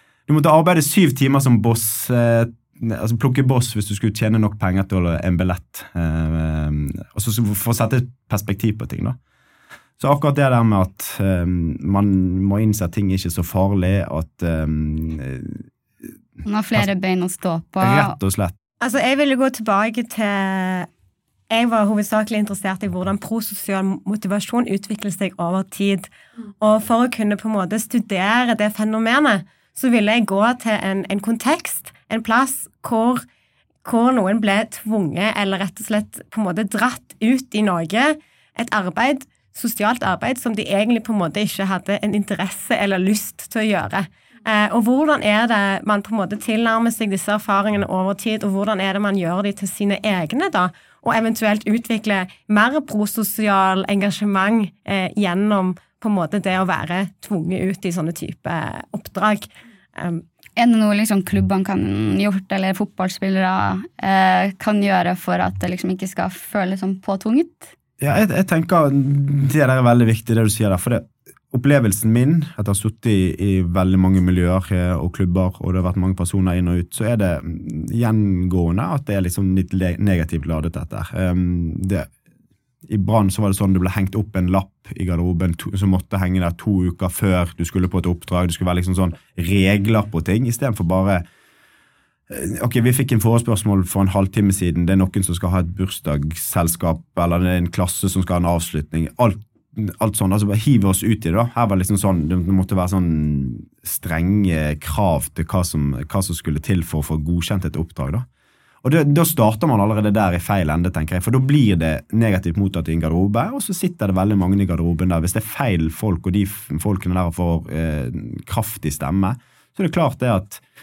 du måtte arbeide syv timer som boss. Eh, altså plukke boss hvis du skulle tjene nok penger til en billett. Eh, og så For å sette et perspektiv på ting. da. Så akkurat det der med at eh, man må innse at ting er ikke så farlig, at um, Man har flere altså, bein å stå på. Rett og slett. Altså, Jeg ville gå tilbake til Jeg var hovedsakelig interessert i hvordan prososial motivasjon utvikler seg over tid. Og for å kunne på en måte studere det fenomenet, så ville jeg gå til en, en kontekst en plass hvor, hvor, noen ble tvunget eller rett og slett på en måte dratt ut i Norge. Et arbeid, sosialt arbeid som de egentlig på en måte ikke hadde en interesse eller lyst til å gjøre. Eh, og hvordan er det man på en måte tilnærmer seg disse erfaringene over tid, og hvordan er det man gjør de til sine egne, da? Og eventuelt utvikle mer prososial engasjement eh, gjennom på en måte det å være tvunget ut i sånne type oppdrag. Um, er det noe liksom klubbene kan gjort, eller fotballspillere eh, kan gjøre for at det liksom ikke skal føles som påtvunget? Ja, jeg, jeg, tenker Det der er veldig viktig, det du sier der. for det Opplevelsen min etter å ha sittet i, i, veldig mange miljøer eh, og klubber, og det har vært mange personer inn og ut, så er det gjengående at det er liksom litt negativt ladet, dette. Um, det i Brann var det sånn du ble hengt opp en lapp i garderoben to, som måtte henge der to uker før du skulle på et oppdrag. Det skulle være liksom sånn regler på ting, istedenfor bare eh, Ok, Vi fikk en forespørsmål for en halvtime siden. Det er noen som skal ha et bursdagsselskap, eller det er en klasse som skal ha en avslutning. Alt, alt sånn, altså bare Hiv oss ut i det. da. Her var det liksom sånn, Det måtte være sånn strenge krav til hva som, hva som skulle til for å få godkjent et oppdrag. da. Og Da starter man allerede der i feil ende, tenker jeg, for da blir det negativt mottatt i en garderobe, og så sitter det veldig mange i garderoben der. Hvis det er feil folk, og de folkene der får eh, kraftig stemme, så er det klart det at